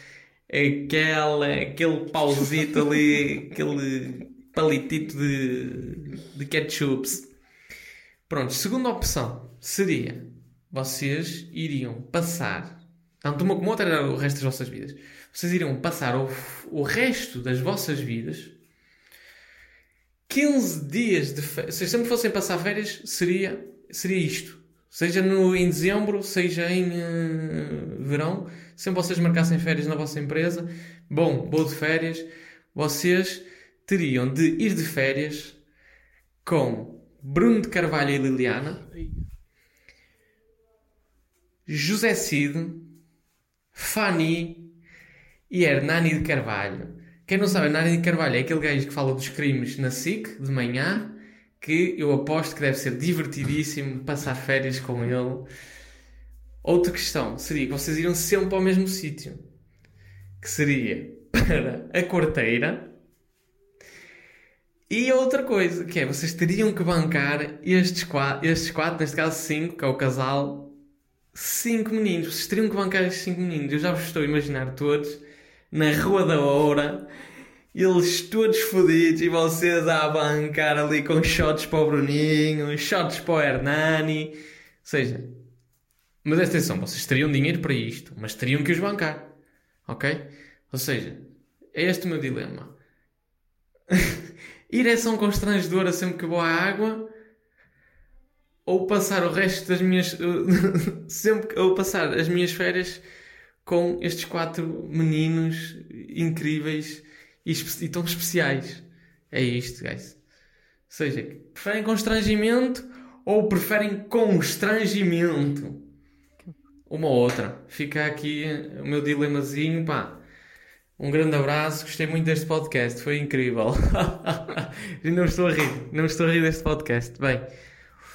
aquela, aquele pauzito ali, aquele palitito de, de ketchup. Pronto, segunda opção seria vocês iriam passar, tanto uma como outra era o resto das vossas vidas, vocês iriam passar o, o resto das vossas vidas 15 dias de férias. Se sempre fossem passar férias, seria, seria isto. Seja no, em dezembro, seja em eh, verão, sempre vocês marcassem férias na vossa empresa, bom, vou de férias, vocês teriam de ir de férias com Bruno de Carvalho e Liliana, José Cid, Fani e Hernani de Carvalho. Quem não sabe, Hernani de Carvalho é aquele gajo que fala dos crimes na SIC de manhã que eu aposto que deve ser divertidíssimo passar férias com ele. Outra questão seria que vocês iriam sempre ao mesmo sítio, que seria para a quarteira. E outra coisa, que é, vocês teriam que bancar estes quatro, estes quatro neste caso cinco, que é o casal, cinco meninos. Vocês teriam que bancar estes cinco meninos. Eu já vos estou a imaginar todos na Rua da Oura, eles todos fodidos e vocês a bancar ali com shots para o Bruninho, shots para o Hernani. Ou seja, mas atenção, vocês teriam dinheiro para isto, mas teriam que os bancar. Ok? Ou seja, é este o meu dilema. Ir é só um constrangedora sempre que vou à água ou passar o resto das minhas. sempre que- ou passar as minhas férias com estes quatro meninos incríveis e, espe- e tão especiais. É isto, guys. Ou seja, preferem constrangimento ou preferem constrangimento? Uma ou outra. Fica aqui o meu dilemazinho, pá. Um grande abraço, gostei muito deste podcast, foi incrível. E não estou a rir, não estou a rir deste podcast. Bem.